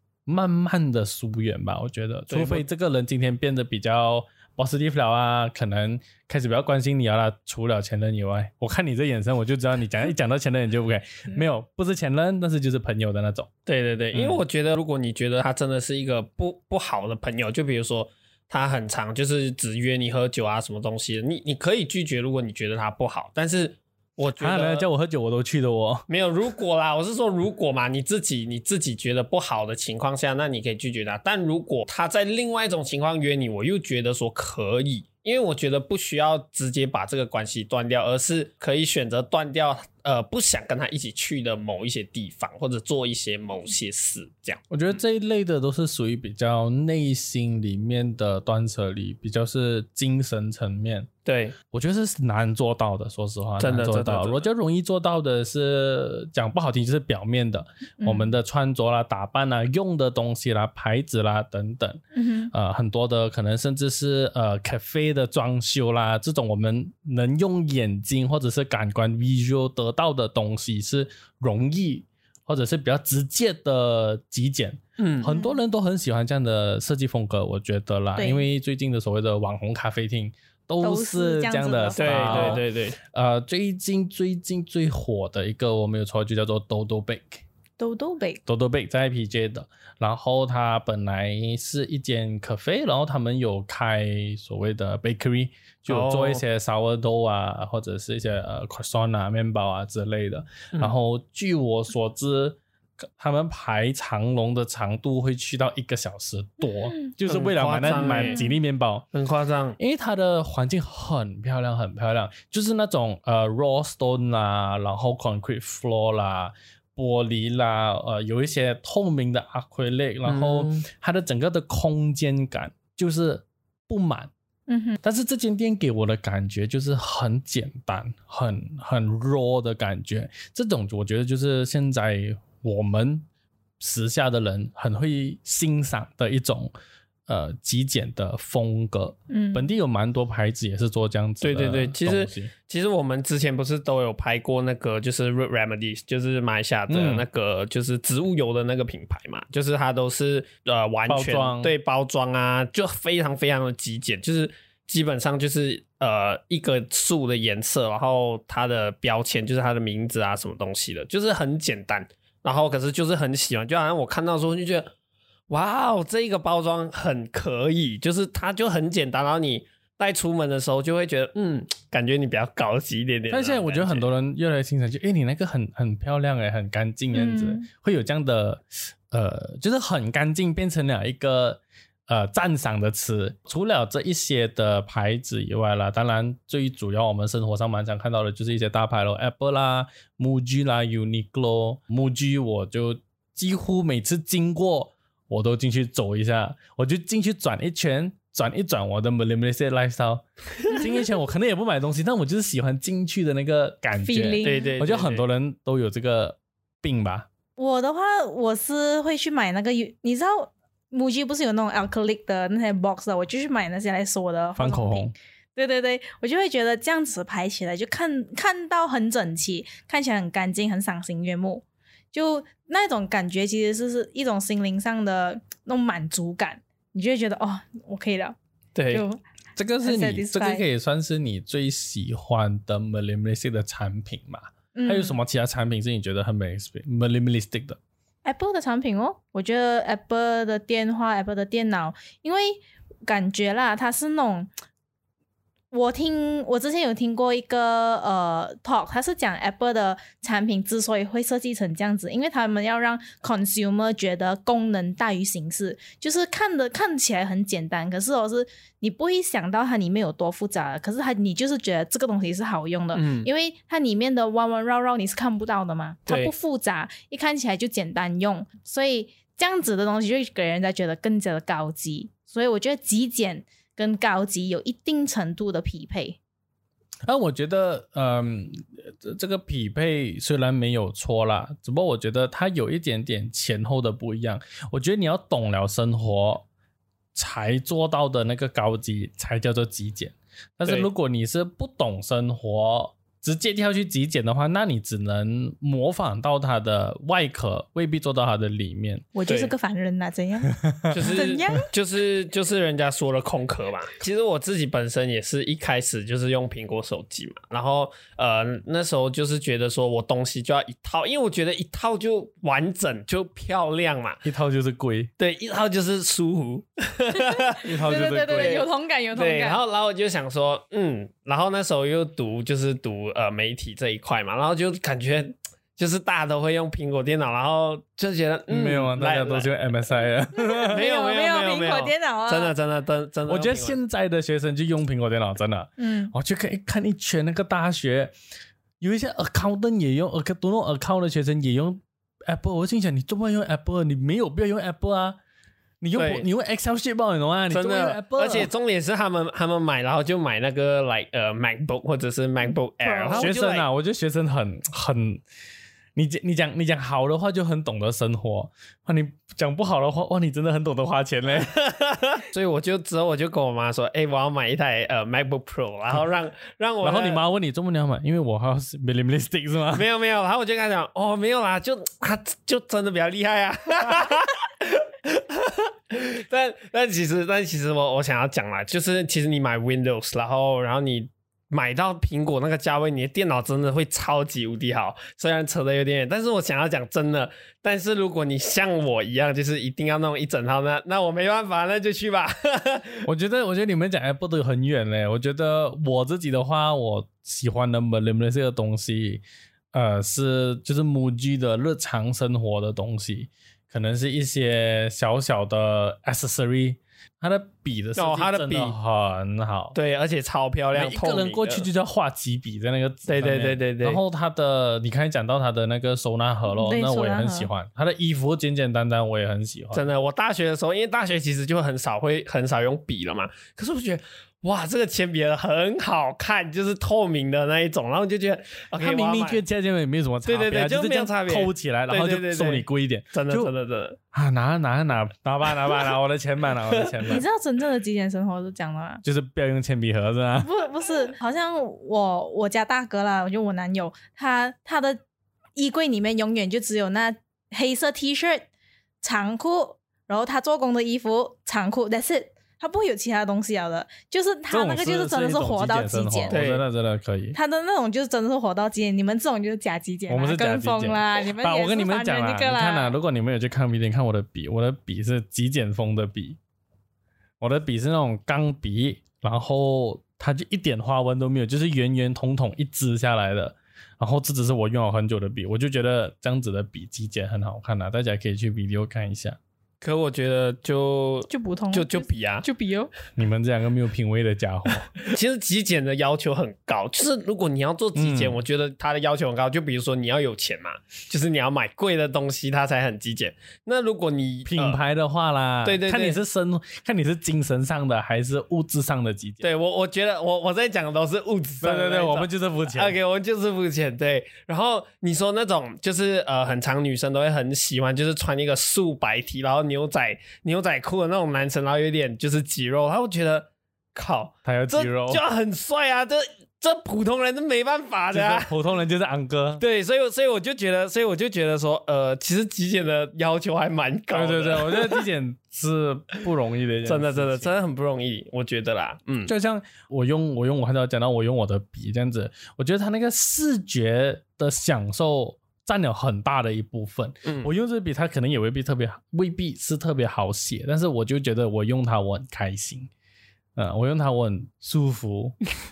慢慢的疏远吧，我觉得，对除非这个人今天变得比较。 positive 了啊，可能开始比较关心你了啦。除了前任以外，我看你这眼神，我就知道你 讲一讲到前任你就不可以，没有不是前任，但是就是朋友的那种。对对对，因为嗯我觉得，如果你觉得他真的是一个不不好的朋友，就比如说他很常就是只约你喝酒啊，什么东西的，你你可以拒绝，如果你觉得他不好。但是我觉他啊来得叫我喝酒我都去的哦。没有如果啦，我是说如果嘛，你自己你自己觉得不好的情况下，那你可以拒绝他。但如果他在另外一种情况约你，我又觉得说可以，因为我觉得不需要直接把这个关系断掉，而是可以选择断掉，呃，不想跟他一起去的某一些地方，或者做一些某些事，这样。我觉得这一类的都是属于比较内心里面的断舍离，比较是精神层面。对，我觉得是难做到的，说实话，真的难做真的到。真的我觉得容易做到的是讲不好听就是表面的，我们的，的穿着啦、打扮啦、用的东西啦、牌子啦等等，嗯哼呃，很多的可能甚至是呃 cafe 的装修啦，这种我们能用眼睛或者是感官 visual 得到的东西是容易或者是比较直接的极简。嗯很多人都很喜欢这样的设计风格，我觉得啦，对因为最近的所谓的网红咖啡厅都都是这是这样样的子对 style 对对对，呃，最近最近最火的一个我没有错，就叫做 Dodo Bake。豆豆呗， Dodo Bake 在 PJ 的，然后它本来是一间 cafe，然后他们有开所谓的 bakery，就有做一哦些 sourdough 啊，或者是一些呃 croissant 啊、面包啊之类的。嗯然后据我所知，他们排长龙的长度会去到一个小时多，嗯就是为了买很夸那张买欸几粒面包。很夸张，因为它的环境很漂亮，很漂亮，就是那种呃 raw stone 啦，然后 concrete floor 啦，玻璃啦，呃，有一些透明的 acrylic，然后嗯它的整个的空间感就是不满。嗯哼，但是这间店给我的感觉就是很简单，很很 raw 的感觉。这种我觉得就是现在我们时下的人很会欣赏的一种呃极简的风格。嗯，本地有蛮多牌子也是做这样子的对对对，东其西实其实我们之前不是都有拍过那个，就是 Root Remedies，就是马来西亚的嗯那个就是植物油的那个品牌嘛，就是它都是呃完包全装对包装啊，就非常非常的极简，就是基本上就是呃一个树的颜色，然后它的标签就是它的名字啊什么东西的，就是很简单，然后可是就是很喜欢，就好像我看到的时候就觉得。哇哦，这个包装很可以，就是它就很简单，然后你带出门的时候就会觉得，嗯，感觉你比较高级一点啊点。但现在我觉得很多人越来越欣赏，就诶，你那个很很漂亮诶，很干净这样子，嗯会有这样的呃，就是很干净变成了一个呃赞赏的词。除了这一些的牌子以外啦，当然最主要我们生活上蛮常看到的就是一些大牌咯，Apple 啦、MUJI 啦、Uniqlo、MUJI，我就几乎每次经过我都进去走一下，我就进去转一圈。转一转我的 minimalist lifestyle，进一圈我可能也不买东西，但我就是喜欢进去的那个感觉。 Feeling 对对，我觉得很多人人都有这个病吧，我的话，我是会去买那个，你知道。母鸡不是有那种 alcoholic 的那些 box 啊的，我就去买那些来收我的化放妆口品红。对对对，我就会觉得这样子排起来，就看看到很整齐，看起来很干净，很赏心悦目，就那种感觉其实是是一种心灵上的那种满足感，你就会觉得哦，我可以了，对就这个是很你 satisfied 这个可以算是你最喜欢的 minimalistic 的产品嘛？还有什么么其他产品是你觉得很 minimalistic- minimalistic 的？ Apple 的产品哦，我觉得 Apple 的电话、Apple 的电脑，因为感觉啦，它是那种。我听我之前有听过一个呃 talk，他是讲 Apple 的产品之所以会设计成这样子，因为他们要让 consumer 觉得功能大于形式，就是看的看起来很简单，可是我是你不会想到它里面有多复杂，可是它你就是觉得这个东西是好用的，嗯因为它里面的弯弯绕绕你是看不到的嘛，它对不复杂，一看起来就简单用，所以这样子的东西就给人家觉得更加的高级。所以我觉得极简跟高级有一定程度的匹配。啊，我觉得，嗯，这这个匹配虽然没有错啦，只不过我觉得它有一点点前后的不一样。我觉得你要懂了生活，才做到的那个高级，才叫做极简。但是对如果你是不懂生活，直接跳去极简的话，那你只能模仿到它的外壳，未必做到它的里面。我就是对个凡人呐、怎样？就是怎样就是就是人家说了空壳嘛。其实我自己本身也是一开始就是用苹果手机嘛，然后呃那时候就是觉得说我东西就要一套，因为我觉得一套就完整就漂亮嘛，一套就是贵，对，一套就是舒 服，一哦套就是贵。对有同感，有对，然后然后我就想说，嗯，然后那时候又读就是读呃媒体这一块嘛，然后就感觉。就是大家都会用苹果电脑，然后就觉得、嗯、没有啊，大家来都是用 MSI 啊。来没有没有没有苹果电脑啊，真的真的真真的用苹果，我觉得现在的学生就用苹果电脑，真的。嗯，我去看一看一圈那个大学，有一些 accountant 也用 account 读那种 account 的学生也用 Apple，我心想你做么用 Apple？你啊没有必要用 Apple 啊，你用对你用 Excel sheet 吧，你懂吗？你真做么用的， Apple？啊而且重点是他们他们买，然后就买那个 like 呃 MacBook 或者是 MacBook Air，然后我就学生 like- 啊，我觉得学生很很，你讲你讲你讲好的话就很懂得生活，哇，你讲不好的话，哇，你真的很懂得花 钱嘞。所以我就之后我就跟我妈说，哎，我要买一台呃 MacBook Pro，然后让让我然的，后你妈问你做么你要买，因为我还要 minimalistic 是 吗？没有没有，然后我就跟她讲，哦没有啦，就她就真的比较厉害啊。 但但其实但其实我我想要讲啦，就是其实你买 Windows，然后然后你买到苹果那个价位，你的电脑真的会超级无敌好。虽然扯得有点远，但是我想要讲真的，但是如果你像我一样，就是一定要弄一整套，那那我没办法，那就去吧。 我觉得，我觉得你们讲 Apple 都很远嘞。我觉得我自己的话，我喜欢的 minimalistic 的东西，呃，是就是 MUJI 的日常生活的东西，可能是一些小小的 accessory。它的笔的设哦计它的真笔很好，对，而且超漂亮，每一个人过去就叫画几笔在那个纸对对上面对对对然后他的，你刚才讲到他的那个收纳盒咯，嗯对那我也很收纳盒喜欢。他的衣服简简单单，我也很喜欢。真的，我大学的时候，因为大学其实就很少会很少用笔了嘛，可是我觉得。哇，这个铅笔盒很好看，就是透明的那一种，然后就觉得，OK，啊他哦明我要明买跟价钱也没有什么差别啊，对对对就就是这没有样差别抠起来，然后对就对对收你贵一点，真的就真的真的，啊，拿拿拿拿吧拿吧拿，我的钱吧拿我的钱吧你，知道真正的极简生活是讲的吗？就是不要用铅笔盒是吧？不不是，好像我我家大哥啦，就我男友，他他的衣柜里面永远就只有那黑色 T 恤、长裤，然后他做工的衣服、长裤，that's it，他不会有其他东西了的，就是这他种那是个就是真的是一种活到极生极活简。我对真的真的可以。他的那种就是真的是活到极简，你们这种就是假极简啦，啊我们是假跟极简风啦，你们爸，也我跟你是们凡讲人啦，一你个看啊啦，啦如果你们有去看 VT，你看我的笔，我的笔是极简风的笔，我的笔是那种钢笔，然后它就一点花纹都没有，就是圆圆筒筒一支下来的。然后这只是我用了很久的笔，我就觉得这样子的笔极简很好看啦，大家可以去 video 看一下。可我觉得就就普通，就就笔啊，就比哦， 你们这两个没有品味的家伙，其实极简的要求很高，就是如果你要做极简，嗯我觉得它的要求很高。就比如说你要有钱嘛，就是你要买贵的东西，它才很极简。那如果你品、呃牌的话啦，对对对看你是生，看你是精神上的还是物质上的极简。对我我觉得我我在讲的都是物质上对的对对，那一种我们就是肤浅。 OK，我们就是肤浅对。然后你说那种就是呃，很长女生都会很喜欢，就是穿一个素白 T，然后牛仔牛仔裤的那种男生，然后有点就是肌肉，然后我觉得靠，还有这肌肉，就很帅啊，这这普通人是没办法的、就是啊。普通人就是昂哥。 对，所以我所以我就觉得，所以我就觉得说，呃，其实极简的要求还蛮高的，对对对，我觉得极简是不容易的一件事情，真的真的真的很不容易，我觉得啦，嗯，就像我用我用我很早讲到我用我的笔这样子，我觉得它那个视觉的享受占了很大的一部分。嗯我用这笔，它可能也未必特别，未必是特别好写，但是我就觉得我用它我很开心，嗯，我用它我很舒 服，